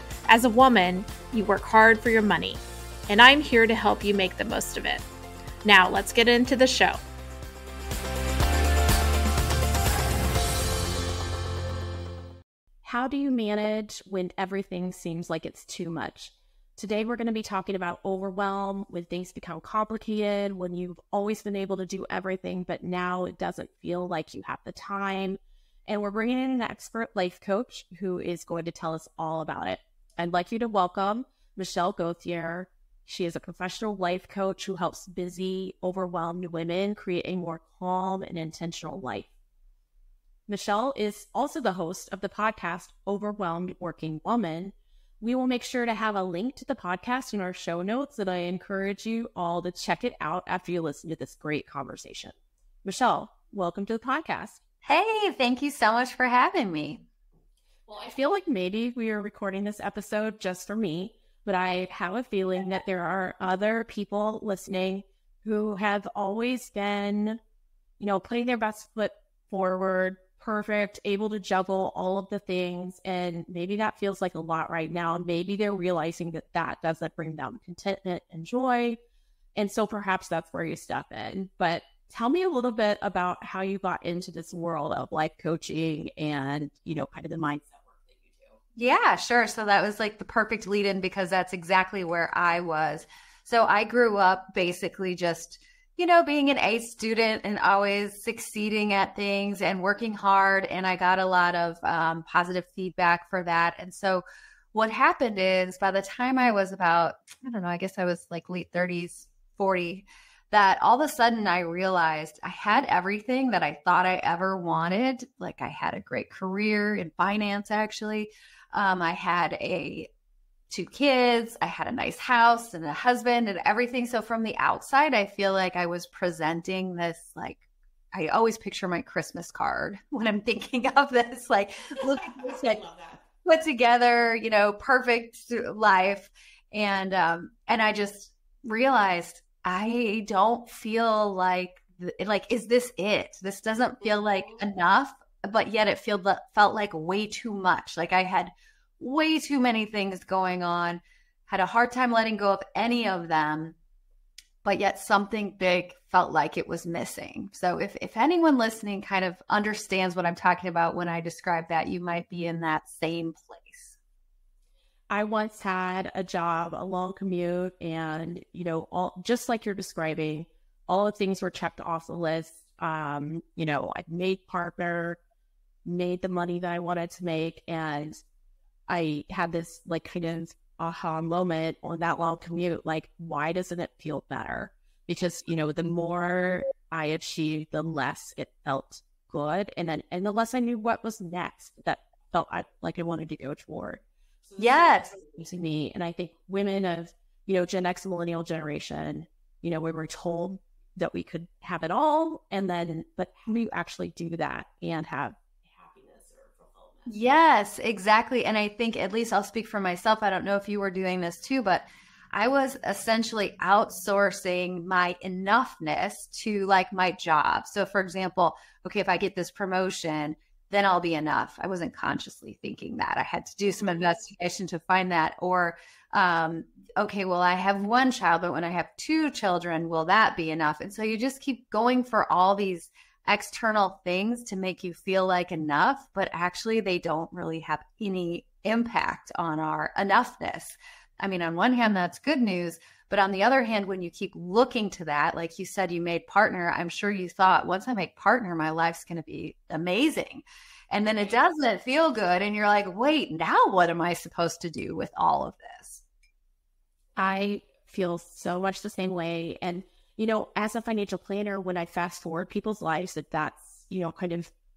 As a woman, you work hard for your money, and I'm here to help you make the most of it. Now, let's get into the show. How do you manage when everything seems like it's too much? Today, we're going to be talking about overwhelm when things become complicated, when you've always been able to do everything, but now it doesn't feel like you have the time. And we're bringing in an expert life coach who is going to tell us all about it. I'd like you to welcome Michelle Gauthier. She is a professional life coach who helps busy, overwhelmed women create a more calm and intentional life. Michelle is also the host of the podcast Overwhelmed Working Woman. We will make sure to have a link to the podcast in our show notes, and I encourage you all to check it out after you listen to this great conversation. Michelle, welcome to the podcast. Hey, thank you so much for having me. Well, I feel like maybe we are recording this episode just for me, but I have a feeling that there are other people listening who have always been, you know, putting their best foot forward, perfect, able to juggle all of the things. And maybe that feels like a lot right now. Maybe they're realizing that that doesn't bring them contentment and joy. And so perhaps that's where you step in. But tell me a little bit about how you got into this world of life coaching and, you know, kind of the mindset work that you do. Yeah, sure. So that was like the perfect lead in because that's exactly where I was. So I grew up basically just you know, being an A student and always succeeding at things and working hard. And I got a lot of um, positive feedback for that. And so what happened is by the time I was about, I don't know, I guess I was like late 30s, 40, that all of a sudden I realized I had everything that I thought I ever wanted. Like I had a great career in finance, actually. Um, I had a two kids. I had a nice house and a husband and everything. So from the outside, I feel like I was presenting this like I always picture my Christmas card when I'm thinking of this. Like, look this like, put together, you know, perfect life. And um, and I just realized I don't feel like like is this it? This doesn't feel like enough, but yet it felt felt like way too much. Like I had way too many things going on, had a hard time letting go of any of them, but yet something big felt like it was missing. So if, if anyone listening kind of understands what I'm talking about when I describe that, you might be in that same place. I once had a job, a long commute, and you know, all just like you're describing, all the things were checked off the list. Um, you know, I made partner, made the money that I wanted to make, and I had this like kind of aha moment on that long commute. Like, why doesn't it feel better? Because, you know, the mm-hmm. more I achieved, the less it felt good. And then, and the less I knew what was next that felt like I wanted to go toward. So yes. To me. And I think women of, you know, Gen X millennial generation, you know, we were told that we could have it all. And then, but how do you actually do that and have Yes, exactly. And I think, at least I'll speak for myself. I don't know if you were doing this too, but I was essentially outsourcing my enoughness to like my job. So, for example, okay, if I get this promotion, then I'll be enough. I wasn't consciously thinking that. I had to do some investigation to find that. Or, um, okay, well, I have one child, but when I have two children, will that be enough? And so you just keep going for all these external things to make you feel like enough, but actually they don't really have any impact on our enoughness. I mean, on one hand, that's good news. But on the other hand, when you keep looking to that, like you said, you made partner, I'm sure you thought, once I make partner, my life's going to be amazing. And then it doesn't feel good. And you're like, wait, now what am I supposed to do with all of this? I feel so much the same way. And you know, as a financial planner, when I fast forward people's lives, that that's, you know, kind of